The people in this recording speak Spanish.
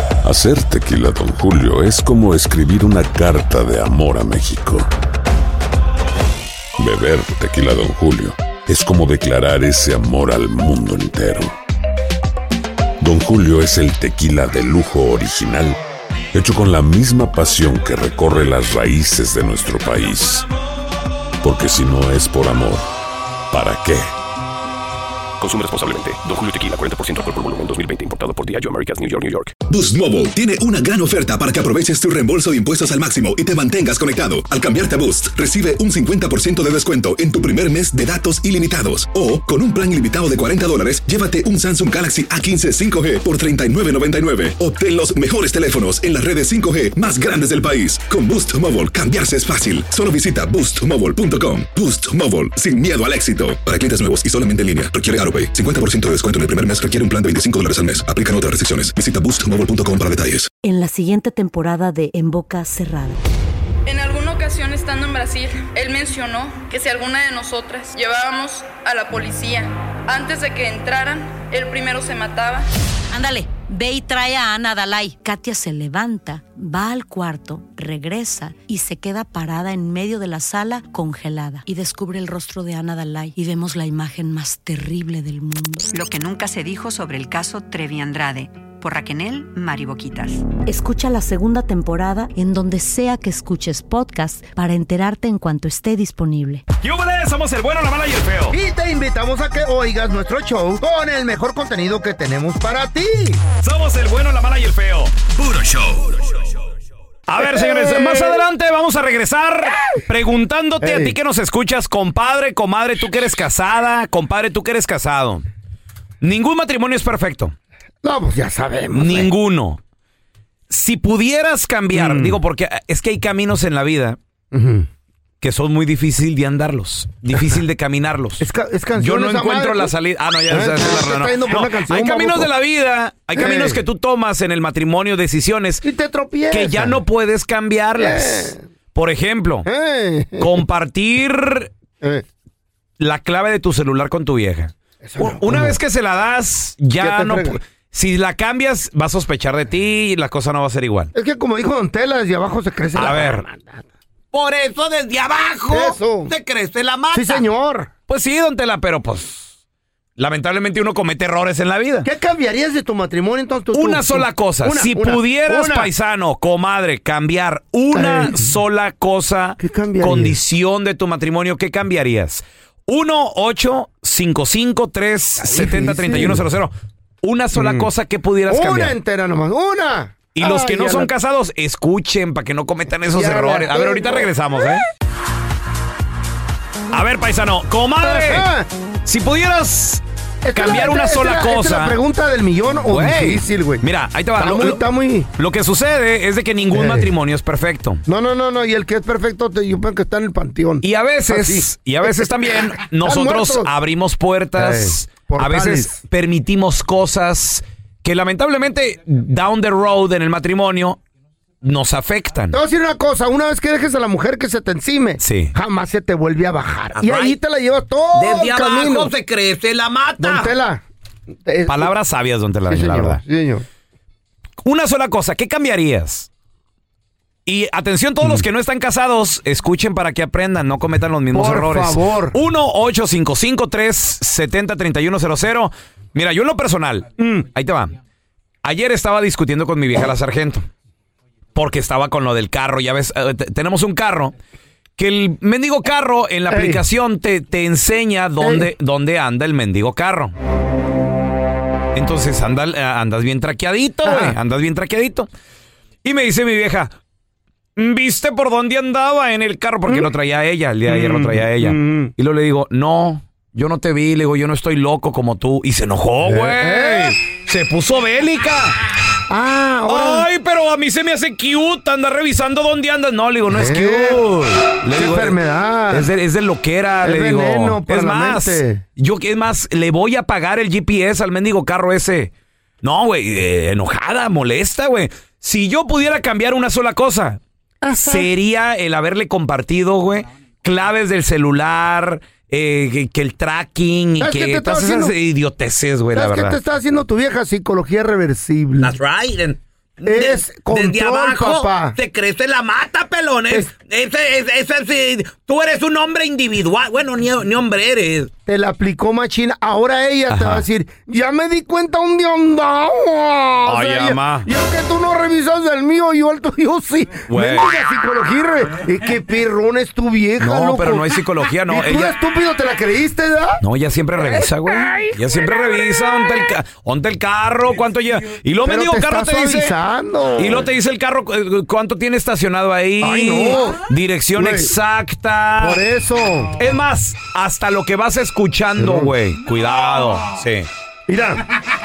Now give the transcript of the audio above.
Hacer tequila, Don Julio, es como escribir una carta de amor a México. Beber tequila, Don Julio, es como declarar ese amor al mundo entero. Don Julio es el tequila de lujo original, hecho con la misma pasión que recorre las raíces de nuestro país. Porque si no es por amor, ¿para qué? Consume responsablemente. Don Julio Tequila, 40% alcohol por volumen, 2020. Importado por Diageo Americas, New York, New York. Boost Mobile tiene una gran oferta para que aproveches tu reembolso de impuestos al máximo y te mantengas conectado. Al cambiarte a Boost, recibe un 50% de descuento en tu primer mes de datos ilimitados. O, con un plan ilimitado de 40 dólares, llévate un Samsung Galaxy A15 5G por 39.99. Obtén los mejores teléfonos en las redes 5G más grandes del país. Con Boost Mobile, cambiarse es fácil. Solo visita boostmobile.com. Boost Mobile, sin miedo al éxito. Para clientes nuevos y solamente en línea, requiere AroPay. 50% de descuento en el primer mes requiere un plan de 25 dólares al mes. Aplican otras restricciones. Visita boostmobile.com para detalles. En la siguiente temporada de En Boca Cerrada. En alguna ocasión estando en Brasil, él mencionó que si alguna de nosotras llevábamos a la policía antes de que entraran, él primero se mataba. Ándale, ve y trae a Ana Dalai. Katia se levanta, va al cuarto, regresa y se queda parada en medio de la sala congelada. Y descubre el rostro de Ana Dalai y vemos la imagen más terrible del mundo. Lo que nunca se dijo sobre el caso Trevi Andrade. Por Raquenel Mariboquitas. Escucha la segunda temporada en donde sea que escuches podcast para enterarte en cuanto esté disponible. ¡Yúbales! Somos el bueno, la mala y el feo. Y te invitamos a que oigas nuestro show con el mejor contenido que tenemos para ti. Somos el bueno, la mala y el feo. Puro show. A ver, señores, Eh. más adelante vamos a regresar preguntándote a Ey. ti que nos escuchas, compadre, comadre, tú que eres casada, compadre, tú que eres casado. Ningún matrimonio es perfecto. No, pues ya sabemos. eh. Ninguno. Si pudieras cambiar, digo, porque eh, es que hay caminos en la vida Mm. Ujú. que son muy difícil de andarlos, difícil de caminarlos. Es, ca- es Yo canción no esa encuentro madre, la pues. salida. Ah, no, ya Eh, esa- esa te es la está rola, no. yendo por No, una canción, Hay caminos baboso. de la vida, hay Eh. caminos que tú tomas en el matrimonio, decisiones Y te tropiezas. que ya no puedes cambiarlas. Por ejemplo, Eh, eh, compartir eh. la clave de tu celular con tu vieja. Eso no, U- Una vez que se la das, Ya ya te no. frega. pu- Si la cambias, va a sospechar de ti y la cosa no va a ser igual. Es que como dijo Don Tela, desde abajo se crece A la ver. mata. Por eso desde abajo Eso. te crece la mata. Sí, señor. Pues sí, don Tela, pero pues lamentablemente uno comete errores en la vida. ¿Qué cambiarías de tu matrimonio entonces? tú- tú- Una tú? sola cosa. Una, si una, pudieras, una. paisano, comadre, cambiar una Ay. sola cosa, ¿Qué cambiarías? condición de tu matrimonio, ¿qué cambiarías? 1 8 55 3 70 31 00 Una sola cosa que pudieras Mm. Una cambiar. entera nomás, una. Y los que Ay, no ya son la- casados, escuchen para que no cometan esos Ya la errores. A ver, tengo. ahorita regresamos, ¿eh? A ver, paisano, comadre, Ajá. si pudieras Esta Ah, es cambiar la- una esta- sola esta- esta es cosa. la pregunta del millón o Güey. difícil, güey. Mira, ahí te va. Está Lo- muy, lo- está muy... Lo que sucede es de que ningún Eh. matrimonio es perfecto. No, no, no, no. Y el que es perfecto, te, yo creo que está en el panteón. Y a veces, Así. y a veces también nosotros Ah, muertos. abrimos puertas, Eh, portales. a veces permitimos cosas que lamentablemente down the road en el matrimonio nos afectan. Te voy a decir una cosa, una vez que dejes a la mujer que se te encime, Sí. jamás se te vuelve a bajar. Ah, Y ahí right. te la llevas todo el camino. crece la mata. Don Tela. eh, Palabras sabias, don Tela, sí, la señor, verdad. sí, señor. Una sola cosa, ¿qué cambiarías? Y atención, todos Mm. los que no están casados, escuchen para que aprendan, no cometan los mismos Por errores. favor. 1-855-370-3100. Mira, yo en lo personal, mm, ahí te va. Ayer estaba discutiendo con mi vieja la sargento, porque estaba con lo del carro, ya ves, eh, te- tenemos un carro, que el mendigo carro en la Ey. aplicación te, te enseña dónde, dónde anda el mendigo carro. Entonces anda- andas bien traqueadito, güey, Ajá. andas bien traqueadito. Y me dice mi vieja, ¿viste por dónde andaba en el carro? Porque lo traía ella, el día de ayer lo traía ella. Mm. Y luego le digo, no, yo no te vi, le digo, yo no estoy loco como tú. Y se enojó, güey. Eh. Se Se puso bélica. Ah, ahora. Ay, pero a mí se me hace cute. Anda revisando dónde andas. No, le digo, no es Eh, cute. Le es digo, enfermedad. Es de, es de loquera, Es le digo. veneno para es la más, mente. yo, es más, le voy a pagar el GPS al mendigo carro ese. No, güey, eh, enojada, molesta, güey. Si yo pudiera cambiar una sola cosa, sería el haberle compartido, güey, claves del celular, eh, que, que el tracking y ¿Sabes que qué te estaba todas esas haciendo? idioteces, güey, la ¿Sabes qué verdad. te está haciendo tu vieja psicología reversible? That's right. and- Es control, papá. te crece la mata, pelón. Es, ese- ese- ese sí, tú eres un hombre individual. Bueno, ni, ni hombre eres. Te la aplicó machina. Ahora ella te va a decir, ya me di cuenta un día andaba. O Ay, sea, ama. Yo yo que tú no revisas el mío, yo el tuyo sí. Güey. Mendiga psicología. re- Y qué perrón es tu vieja, No, loco. pero no es psicología, no, ¿Y tú ella- estúpido te la creíste, da? No, ella siempre revisa, güey. Ella siempre revisa dónde el, ca- dónde el carro, cuánto lleva. Y luego Pero mendigo te carro está te dice. suavizando. Y luego te dice el carro eh, cuánto tiene estacionado ahí. Ay, no. Dirección Güey. exacta. Por eso. Es más, hasta lo que vas escuchando, güey. Cuidado. Sí. Mira.